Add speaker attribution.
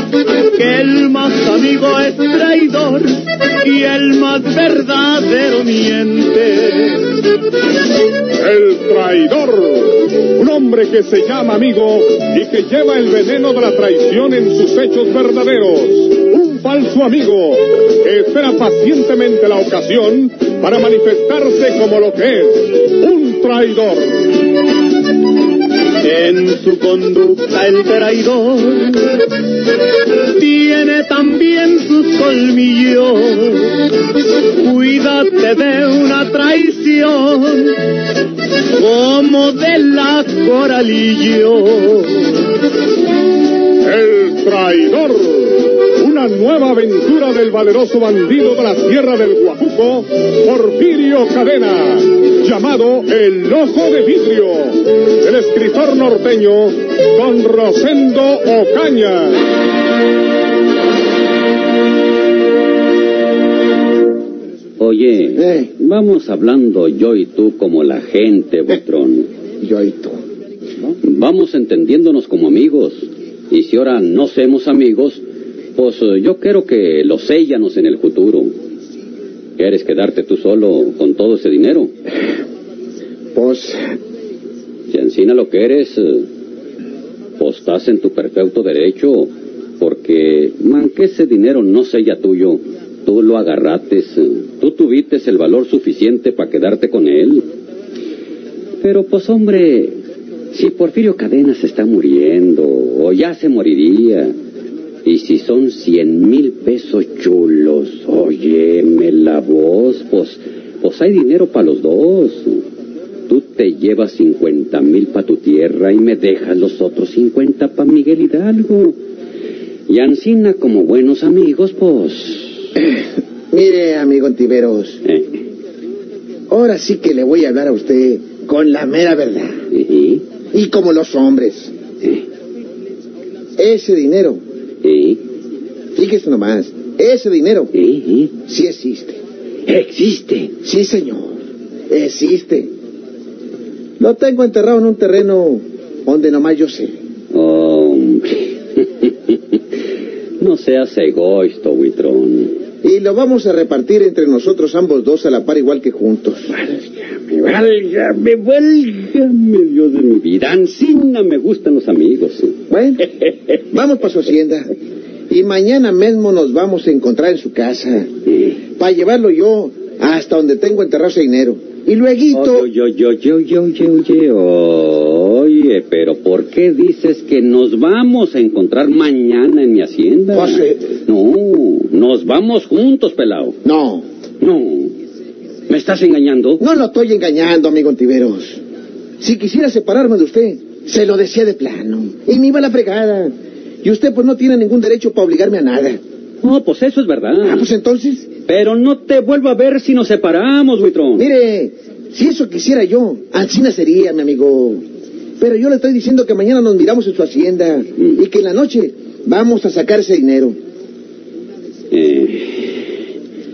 Speaker 1: que el más amigo es traidor y el más verdadero miente.
Speaker 2: El traidor. Un hombre que se llama amigo y que lleva el veneno de la traición en sus hechos verdaderos. Un falso amigo que espera pacientemente la ocasión para manifestarse como lo que es. Un traidor.
Speaker 1: En su conducta el traidor tiene también sus colmillos. Cuídate de una traición como de la coralillo.
Speaker 2: El traidor. Una nueva aventura del valeroso bandido de la tierra del Guajuco, Porfirio Cadena, llamado El Ojo de Vidrio, del escritor norteño Don Rosendo Ocaña.
Speaker 3: Oye,
Speaker 4: Eh.
Speaker 3: vamos hablando yo y tú como la gente, Buitrón.
Speaker 4: Yo y tú.
Speaker 3: Vamos entendiéndonos como amigos. Y si ahora no somos amigos, pues eh, yo quiero que lo séllanos en el futuro. ¿Quieres quedarte tú solo con todo ese dinero?
Speaker 4: Pues,
Speaker 3: Si encina lo que eres, eh, pues estás en tu perfecto derecho, porque, man, que ese dinero no sea tuyo, tú lo agarrates, eh, tú tuviste el valor suficiente para quedarte con él. Pero pues hombre, si Porfirio Cadena se está muriendo, o ya se moriría, y si son cien mil pesos chulos, óyeme la voz, pues, pues hay dinero para los dos. Tú te llevas cincuenta mil para tu tierra y me dejas los otros cincuenta para Miguel Hidalgo. Y Ancina, como buenos amigos, pues...
Speaker 4: mire, amigo Antiveros,
Speaker 3: eh,
Speaker 4: ahora sí que le voy a hablar a usted con la mera verdad.
Speaker 3: eh,
Speaker 4: Y como los hombres.
Speaker 3: eh,
Speaker 4: Ese dinero, fíjese nomás, ese dinero sí existe.
Speaker 3: Existe.
Speaker 4: Sí, señor, existe. Lo tengo enterrado en un terreno donde nomás yo sé.
Speaker 3: Hombre. No seas egoísta, Huitrón.
Speaker 4: Y lo vamos a repartir entre nosotros ambos dos a la par igual que juntos.
Speaker 3: Válgame, válgame, válgame, Dios de mi vida. Ancina me gustan los amigos.
Speaker 4: Bueno, vamos para su hacienda. Y mañana mismo nos vamos a encontrar en su casa. Para llevarlo yo hasta donde tengo enterrado ese dinero. Y luego...
Speaker 3: Oye, oye, oye, oye, oye, oye, oye, pero ¿por qué dices que nos vamos a encontrar mañana en mi hacienda?
Speaker 4: José.
Speaker 3: No, nos vamos juntos, pelao.
Speaker 4: No,
Speaker 3: No, ¿me estás engañando?
Speaker 4: no lo estoy engañando, amigo Antiveros. Si quisiera separarme de usted, se lo decía de plano. Y me iba a la fregada. Y usted pues no tiene ningún derecho para obligarme a nada.
Speaker 3: No, pues eso es verdad.
Speaker 4: Ah, pues entonces,
Speaker 3: Pero no te vuelvo a ver si nos separamos, Huitrón.
Speaker 4: mire, si eso quisiera yo, Ancina sería, mi amigo. Pero yo le estoy diciendo que mañana nos miramos en su hacienda
Speaker 3: Mm.
Speaker 4: y que en la noche vamos a sacar ese dinero.
Speaker 3: Eh,